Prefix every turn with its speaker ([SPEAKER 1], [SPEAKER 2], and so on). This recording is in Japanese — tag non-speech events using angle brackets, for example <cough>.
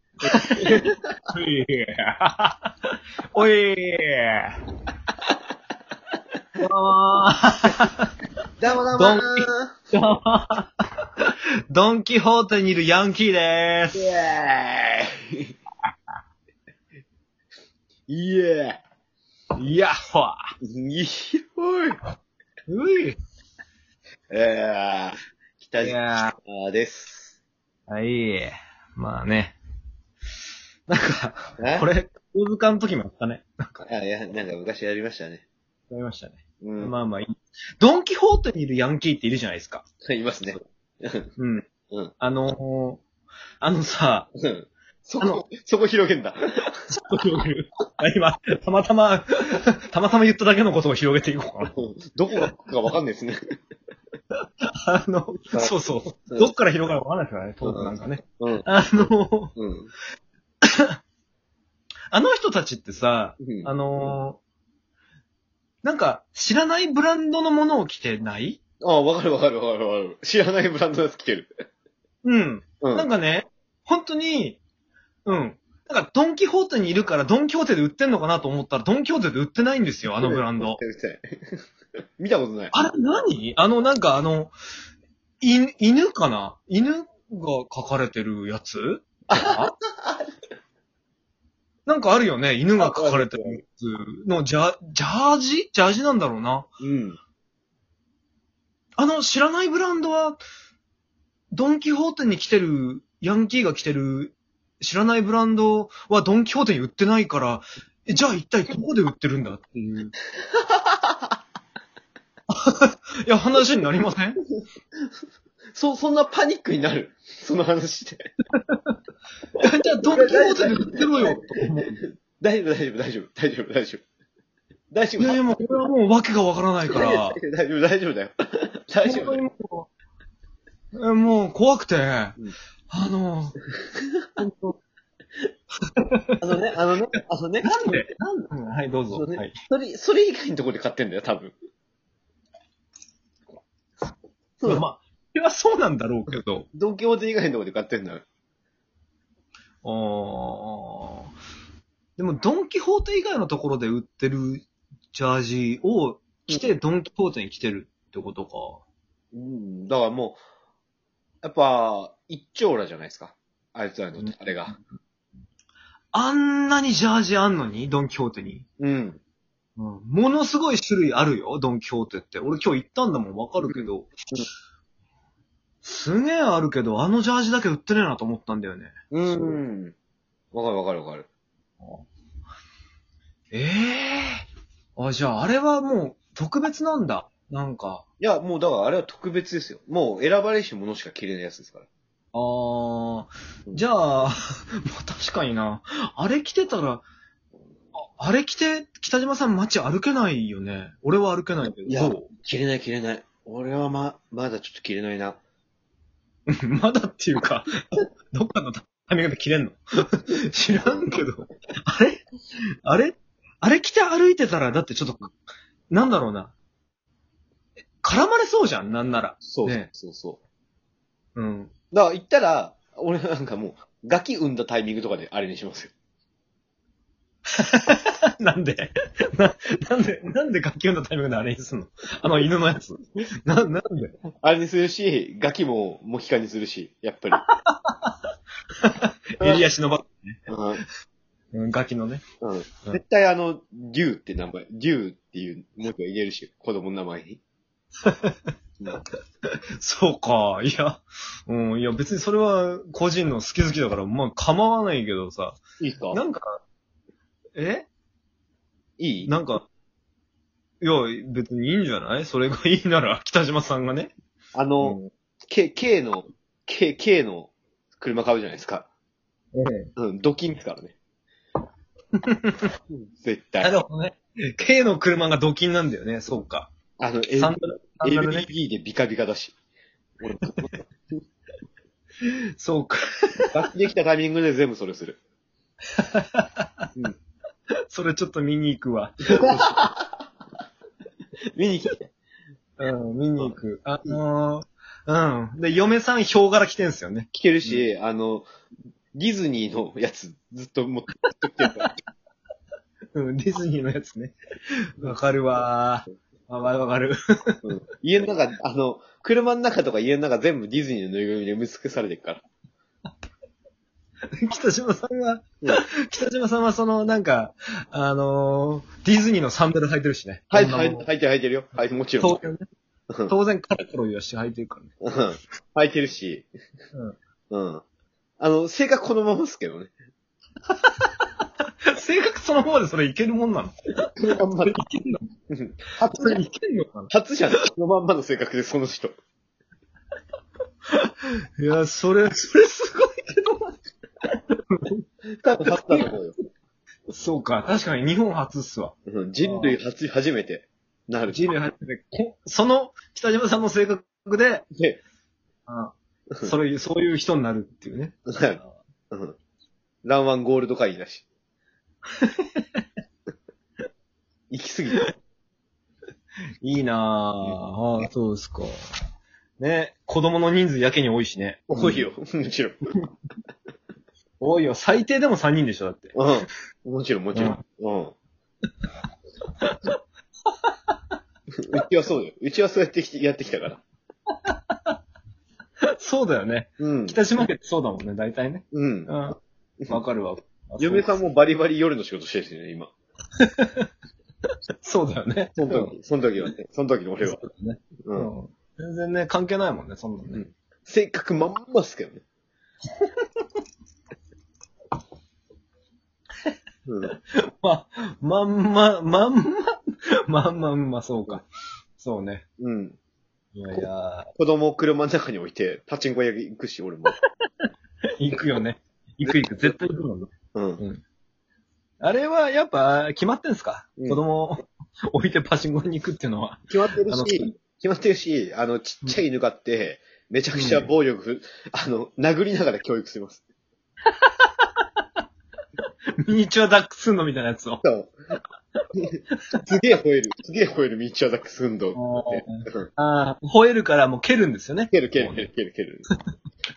[SPEAKER 1] おいおいどうも
[SPEAKER 2] どうもどうも
[SPEAKER 1] どんーどうもドンキホーテにいるヤンキーでー
[SPEAKER 2] イ
[SPEAKER 1] す。
[SPEAKER 2] エーイイエ
[SPEAKER 1] いやっほー
[SPEAKER 2] ーイイエーイおい
[SPEAKER 1] おい
[SPEAKER 2] えー、北
[SPEAKER 1] いや
[SPEAKER 2] 島です。
[SPEAKER 1] はい。まあね。なんか、
[SPEAKER 2] え
[SPEAKER 1] これ、大塚の時もやったね。
[SPEAKER 2] あ、いや、なんか昔やりましたね。
[SPEAKER 1] やりましたね。
[SPEAKER 2] うん。
[SPEAKER 1] まあまあいい。ドンキホーテにいるヤンキーっているじゃないですか。
[SPEAKER 2] いますね。
[SPEAKER 1] うん。
[SPEAKER 2] うん
[SPEAKER 1] あのー、あのさ、 <laughs>
[SPEAKER 2] うんそ
[SPEAKER 1] あ
[SPEAKER 2] こ
[SPEAKER 1] の、
[SPEAKER 2] そこ広げんだ。
[SPEAKER 1] あ今、たまたま、たまたま言っただけのことを広げていこうかな。
[SPEAKER 2] どこがかわかんないですね。
[SPEAKER 1] あの、
[SPEAKER 2] あ
[SPEAKER 1] そうそうう。
[SPEAKER 2] ん
[SPEAKER 1] どっから広がるかわかんないですからね、トークなんかね。
[SPEAKER 2] うん。
[SPEAKER 1] あの、
[SPEAKER 2] うん。
[SPEAKER 1] あの人たちってさ、
[SPEAKER 2] うん
[SPEAKER 1] あのー、なんか、知らないブランドのものを着てない
[SPEAKER 2] あ、わかるわかるわかるわかる。知らないブランドのやつ来てる。
[SPEAKER 1] うん。
[SPEAKER 2] う
[SPEAKER 1] なん
[SPEAKER 2] ん。
[SPEAKER 1] かね、本当に、うん。なんか、ドンキホーテにいるから、ドンキホーテで売ってんのかなと思ったら、ドンキホーテで売ってないんですよ、あのブランド。
[SPEAKER 2] 見たことない。
[SPEAKER 1] あれ何あの、なんかあの、い、犬かな犬が書かれてるや <laughs> つあなんかあるよね犬が書かれてるやつのジャ、ジャージジャージなんだろうな。
[SPEAKER 2] うん。
[SPEAKER 1] あの、知らないブランドは、ドンキホーテに来てる、ヤンキーが来てる、知らないブランドはドンキホーテに売ってないから、えじゃあ一体どこで売ってるんだっていう。いや、話になりません <laughs>
[SPEAKER 2] そ、そんなパニックになる。その話で。
[SPEAKER 1] じゃあ、ドンキホーテで売ってろよ。
[SPEAKER 2] 大丈夫、大丈夫、大丈夫、大丈夫、大丈夫。大丈
[SPEAKER 1] い
[SPEAKER 2] 夫。
[SPEAKER 1] やいや、もう、これはもう訳がわからないから。
[SPEAKER 2] 大丈夫、大丈夫だよ。大丈夫だよ。
[SPEAKER 1] もうえもう、怖くて、あ
[SPEAKER 2] うん
[SPEAKER 1] の、
[SPEAKER 2] あのね、あのね、あのね。
[SPEAKER 1] なんではい、どう
[SPEAKER 2] そうね
[SPEAKER 1] はい
[SPEAKER 2] それ、それ以外のところで買ってんだよ、多分。そうだ、
[SPEAKER 1] まあ、それはそうなんだろうけど。
[SPEAKER 2] ドンキホーテ以外のところで買ってんだよ。
[SPEAKER 1] ああ。でも、ドンキホーテ以外のところで売ってるジャージを着て、ドンキホーテに来てるってことか。
[SPEAKER 2] うん、だからもう、やっぱ、一丁羅じゃないですか。あいつらの、あれが。
[SPEAKER 1] あんなにジャージあんのにドンキホーテに。
[SPEAKER 2] うん。
[SPEAKER 1] うん。ものすごい種類あるよ、ドンキホーテって。俺今日行ったんだもん、わかるけど。すげえあるけど、あのジャージだけ売ってねえなと思ったんだよね。
[SPEAKER 2] うん。わかるわかるわかる。
[SPEAKER 1] ええあ、じゃああれはもう特別なんだ。なんか。
[SPEAKER 2] いや、もうだからあれは特別ですよ。もう選ばれし者しか着れないやつですから。
[SPEAKER 1] ああ、じゃあ、 <laughs> まあ確かにな。あれ着てたら、ああれ着て、北島さん街歩けないよね。俺は歩けないけど。
[SPEAKER 2] いや
[SPEAKER 1] ど
[SPEAKER 2] 着れない着れない。俺はま、まだちょっと着れないな。
[SPEAKER 1] う <laughs> まだっていうか、どっかのタイミングで着れんの <laughs> 知らんけど。あれあれあれ着て歩いてたら、だってちょっと、なんだろうな。え絡まれそうじゃん、なんなら。
[SPEAKER 2] そう
[SPEAKER 1] ね
[SPEAKER 2] そうそ
[SPEAKER 1] うん。 <laughs>
[SPEAKER 2] う。だから行ったら、俺なんかもう、ガキ産んだタイミングとかであれにしますよ。
[SPEAKER 1] なんで <laughs> な、なんで、なんで楽器のタイミングであれにすんのあの犬のやつ。な、なんで
[SPEAKER 2] あれにするし、ガキもモヒカンにするし、やっぱり。
[SPEAKER 1] 襟足のば、
[SPEAKER 2] うん
[SPEAKER 1] うん、ガキのね。
[SPEAKER 2] うん絶対あの、デューって名前、デューっていう文字は入れるし、子供の名前に。うん
[SPEAKER 1] そうか、いや、うん、いや別にそれは個人の好き好きだから、まあ構わないけどさ、
[SPEAKER 2] いいっすか
[SPEAKER 1] なんか、え
[SPEAKER 2] いい
[SPEAKER 1] なんか、いや、別にいいんじゃないそれがいい
[SPEAKER 2] <laughs>
[SPEAKER 1] なら、北島さんがね。
[SPEAKER 2] あの、K、K の、K、K の車買うじゃないですか。うん、ドキンですからね。絶
[SPEAKER 1] な
[SPEAKER 2] 対。
[SPEAKER 1] るほどね。K の車がドキンなんだよね、そうか。
[SPEAKER 2] あの、
[SPEAKER 1] サンダル、サンダルね。
[SPEAKER 2] LED でビカビカだし。俺、
[SPEAKER 1] そうか。 <laughs>
[SPEAKER 2] 脱皮できたタイミングで全部それする。
[SPEAKER 1] それちょっと見に行くわ。
[SPEAKER 2] 見に来て。
[SPEAKER 1] うん、見に行く。あのー、うん。で、嫁さん、ヒョウ柄着てんすよね。
[SPEAKER 2] 着てるし、あの、ディズニーのやつずっと持ってきてるから。
[SPEAKER 1] うん、ディズニーのやつね。 <laughs> わかるわー。あわわかる。 <laughs>
[SPEAKER 2] うん家の中、あの、車の中とか家の中全部ディズニーのぬいぐるみで埋め尽くされてるから。
[SPEAKER 1] 北島さんは
[SPEAKER 2] うん、
[SPEAKER 1] <laughs> 北島さんはその、なんか、あのー、ディズニーのサンダル履いてるしね。
[SPEAKER 2] はい、
[SPEAKER 1] 女
[SPEAKER 2] は
[SPEAKER 1] の
[SPEAKER 2] い、
[SPEAKER 1] 子
[SPEAKER 2] 履いてる履いてるよ。はい、もちろん
[SPEAKER 1] 当。然ね
[SPEAKER 2] うん
[SPEAKER 1] 当然、カラコロ言わして履いてるからね。
[SPEAKER 2] うん履いてるし。うん。あの、性格このままっすけどね。
[SPEAKER 1] <laughs> 性格そのままでそれいけるもんなの
[SPEAKER 2] このまんま
[SPEAKER 1] それいけんの
[SPEAKER 2] うん初
[SPEAKER 1] <laughs> そ
[SPEAKER 2] じゃ
[SPEAKER 1] れ
[SPEAKER 2] ん
[SPEAKER 1] いけんのかな
[SPEAKER 2] 初じゃん。このまんまの性格で、その人。
[SPEAKER 1] いや、それ、それすごいけど
[SPEAKER 2] 多分初だと思うよ。
[SPEAKER 1] な。そうか、確かに日本初っすわ。
[SPEAKER 2] うん人類初、初めてなる。
[SPEAKER 1] 人類初めて、こその北島さんの性格で、
[SPEAKER 2] で、
[SPEAKER 1] あそれ、そういう人になるっていうね。
[SPEAKER 2] はいうんランワンゴールド会議だし。行き過ぎた。
[SPEAKER 1] いいなぁ。ああ、そうですか。ね、子供の人数やけに多いしね。
[SPEAKER 2] 多いよ。もちろん。
[SPEAKER 1] 多いよ。最低でも3人でしょ、だって。
[SPEAKER 2] うん。もちろん、もちろん。うん。うちはそうよ。うちはそうやってきてやってきたから。
[SPEAKER 1] そうだよね。
[SPEAKER 2] うん。
[SPEAKER 1] 北島家ってそうだもんね、大体ね。
[SPEAKER 2] うん
[SPEAKER 1] うん。。わかるわ。
[SPEAKER 2] 嫁さん
[SPEAKER 1] も。
[SPEAKER 2] もバリバリ夜の仕事してるしね、今。
[SPEAKER 1] そうだよね。
[SPEAKER 2] その時、その時はね。その時の俺は。
[SPEAKER 1] そうだよね
[SPEAKER 2] う。
[SPEAKER 1] うんん。全然ね、関係ないもんね、そんなのね。
[SPEAKER 2] 性格まんまっすけ <laughs> どね。うん。
[SPEAKER 1] ま、まんま、まんま、まんまんま、そうか。そうね。
[SPEAKER 2] うん。
[SPEAKER 1] いやいや、
[SPEAKER 2] 子供を車の中に置いて、パチンコ屋行くし、俺も。
[SPEAKER 1] 行くよね。行く行く、絶対行くもんね。
[SPEAKER 2] うん。
[SPEAKER 1] あれはやっぱ決まってんすか、
[SPEAKER 2] うん
[SPEAKER 1] 子供を置いてパチンコに行くっていうのは。
[SPEAKER 2] 決まってる
[SPEAKER 1] あの
[SPEAKER 2] し、決まってるし、あの、ちっちゃい犬飼って、めちゃくちゃ暴力ふ、あの、殴りながら教育してます。
[SPEAKER 1] ミニチュアダックスンドみたいなやつを。
[SPEAKER 2] そう。 <laughs> すげえ吠える。すげえ吠えるミニチュアダックス運動。うん
[SPEAKER 1] ああ、吠えるからもう蹴るんですよね。
[SPEAKER 2] 蹴る蹴る蹴る蹴る蹴る。